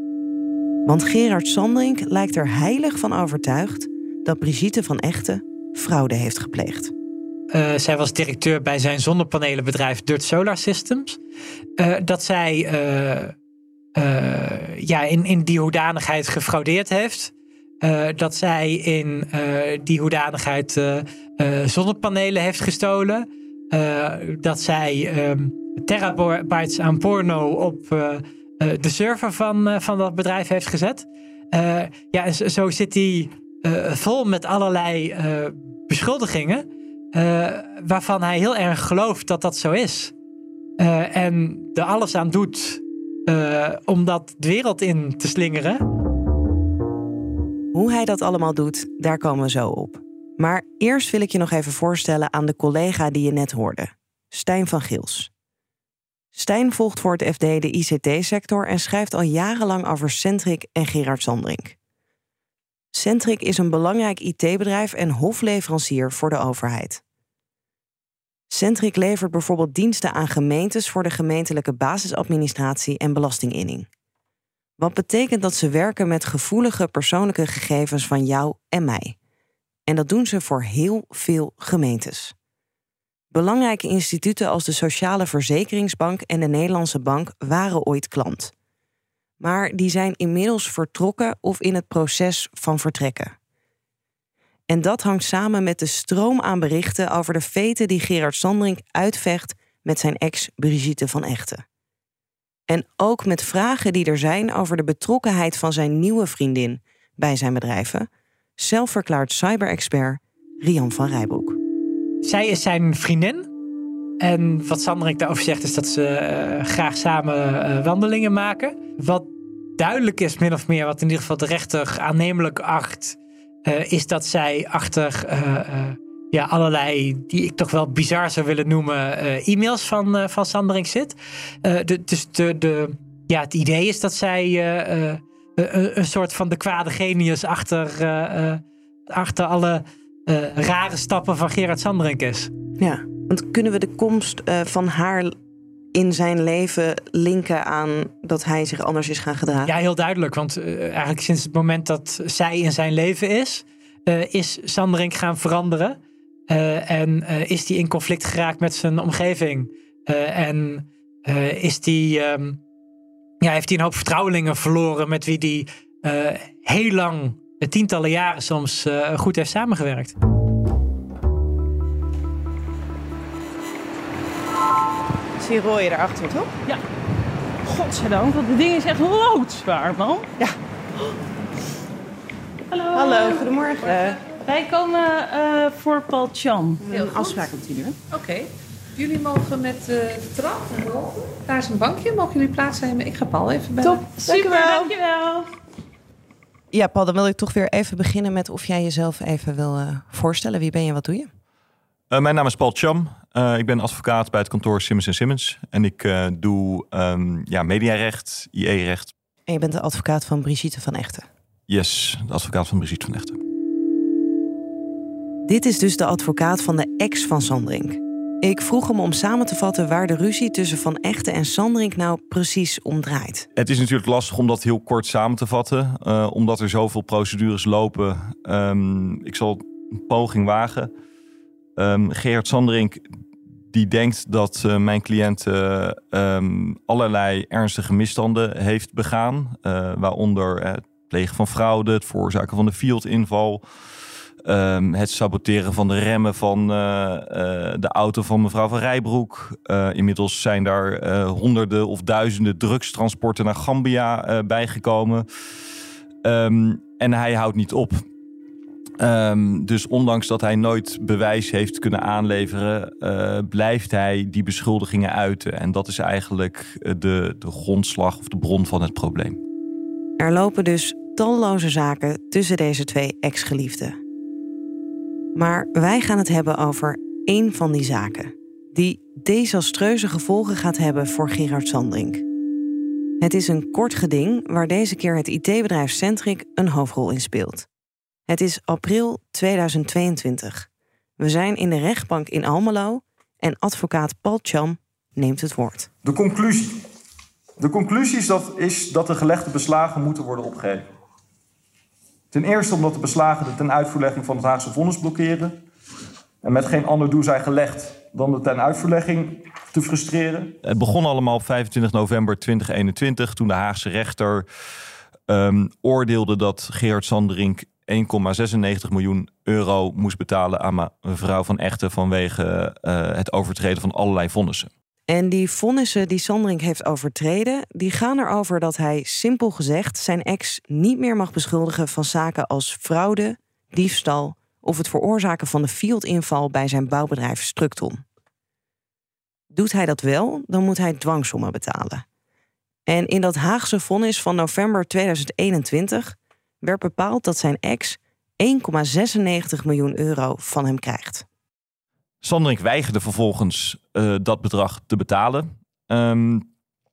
Want Gerard Sandring lijkt er heilig van overtuigd dat Brigitte van Echten fraude heeft gepleegd. Uh, zij was directeur bij zijn zonnepanelenbedrijf Dirt Solar Systems. Uh, dat zij uh, ja, in, in die hoedanigheid gefraudeerd heeft. Uh, dat zij in uh, die hoedanigheid zonnepanelen heeft gestolen. dat zij um, terabytes aan porno op de server van, van dat bedrijf heeft gezet. ja, en zo zit hij vol met allerlei beschuldigingen. waarvan hij heel erg gelooft dat dat zo is. en er alles aan doet om dat de wereld in te slingeren. Hoe hij dat allemaal doet, daar komen we zo op. Maar eerst wil ik je nog even voorstellen aan de collega die je net hoorde, Stijn van Gils. Stijn volgt voor het FD de ICT-sector en schrijft al jarenlang over Centric en Gerard Sandring. Centric is een belangrijk IT-bedrijf en hofleverancier voor de overheid. Centric levert bijvoorbeeld diensten aan gemeentes voor de gemeentelijke basisadministratie en belastinginning. Wat betekent dat ze werken met gevoelige persoonlijke gegevens van jou en mij. En dat doen ze voor heel veel gemeentes. Belangrijke instituten als de Sociale Verzekeringsbank en de Nederlandse Bank waren ooit klant. Maar die zijn inmiddels vertrokken of in het proces van vertrekken. En dat hangt samen met de stroom aan berichten over de feten die Gerard Sandring uitvecht met zijn ex Brigitte van Echten. En ook met vragen die er zijn over de betrokkenheid van zijn nieuwe vriendin bij zijn bedrijven, zelfverklaard cyberexpert Rian van Rijbroek. Zij is zijn vriendin. En wat Sanderik daarover zegt is dat ze uh, graag samen uh, wandelingen maken. Wat duidelijk is, min of meer, wat in ieder geval de rechter aannemelijk acht, uh, is dat zij achter ja, allerlei, die ik toch wel bizar zou willen noemen, e-mails van, van Sanderik zit. De, dus de, de, ja, het idee is dat zij een, een, soort van de kwade genius achter, achter alle rare stappen van Gerard Sanderink is. Ja, want kunnen we de komst uh, van haar in zijn leven linken aan dat hij zich anders is gaan gedragen? Ja, heel duidelijk. Want uh, eigenlijk sinds het moment dat zij in zijn leven is, uh, is Sanderink gaan veranderen. En is hij in conflict geraakt met zijn omgeving. en is die, um, ja, heeft hij een hoop vertrouwelingen verloren met wie hij heel lang, tientallen jaren soms, goed heeft samengewerkt. zie rooien daarachter, toch? Ja. Godzijdank, want het ding is echt loodzwaar, man. Ja. Hallo. Hallo, goedemorgen. Wij komen uh, voor Paul Chan. Een afspraak met jullie. Oké. Okay. Jullie mogen met uh, de trap Daar is een bankje. Mogen jullie plaatsnemen? Ik ga Paul even bellen. Top. Super, dankjewel. dankjewel. Ja, Paul, dan wil ik toch weer even beginnen met of jij jezelf even wil uh, voorstellen. Wie ben je, wat doe je? Uh, mijn naam is Paul Cham. Uh, ik ben advocaat bij het kantoor Simmons Simmons. En ik uh, doe um, ja, mediarecht, IE-recht. En je bent de advocaat van Brigitte van Echten? Yes, de advocaat van Brigitte van Echten. Dit is dus de advocaat van de ex van Sandring. Ik vroeg hem om samen te vatten waar de ruzie tussen Van Echten en Sandring nou precies om draait. Het is natuurlijk lastig om dat heel kort samen te vatten, uh, omdat er zoveel procedures lopen. Um, ik zal een poging wagen. Um, Gerard Sanderink die denkt dat uh, mijn cliënt uh, um, allerlei ernstige misstanden heeft begaan. Waaronder het plegen van fraude, het veroorzaken van de fieldinval... Um, het saboteren van de remmen van de auto van mevrouw van Rijbroek. inmiddels zijn daar honderden of duizenden drugstransporten naar Gambia bijgekomen. Um, en hij houdt niet op. Um, dus ondanks dat hij nooit bewijs heeft kunnen aanleveren, blijft hij die beschuldigingen uiten. En dat is eigenlijk eh, de, de grondslag of de bron van het probleem. Er lopen dus talloze zaken tussen deze twee ex-geliefden. Maar wij gaan het hebben over één van die zaken, die desastreuze gevolgen gaat hebben voor Gerard Sandring. Het is een kort geding waar deze keer het IT-bedrijf Centric een hoofdrol in speelt. Het is april 2022. We zijn in de rechtbank in Almelo en advocaat Paul Cham neemt het woord. De conclusie. De conclusie is dat, is dat de gelegde beslagen moeten worden opgegeven. Ten eerste omdat de beslagen de ten uitvoerlegging van het Haagse vonnis blokkeren. En met geen ander doel zijn gelegd dan de ten uitvoerlegging te frustreren. Het begon allemaal op 25 november 2021 toen de Haagse rechter um, oordeelde dat Gerard Sanderink 1,96 miljoen euro moest betalen aan mevrouw van Echten vanwege uh, het overtreden van allerlei vonnissen. En die vonnissen die Sandring heeft overtreden, die gaan erover dat hij simpel gezegd zijn ex niet meer mag beschuldigen van zaken als fraude, diefstal of het veroorzaken van de fieldinval bij zijn bouwbedrijf Structon. Doet hij dat wel, dan moet hij dwangsommen betalen. En in dat Haagse vonnis van november 2021 werd bepaald dat zijn ex 1,96 miljoen euro van hem krijgt. Sanderink weigerde vervolgens uh, dat bedrag te betalen. Um,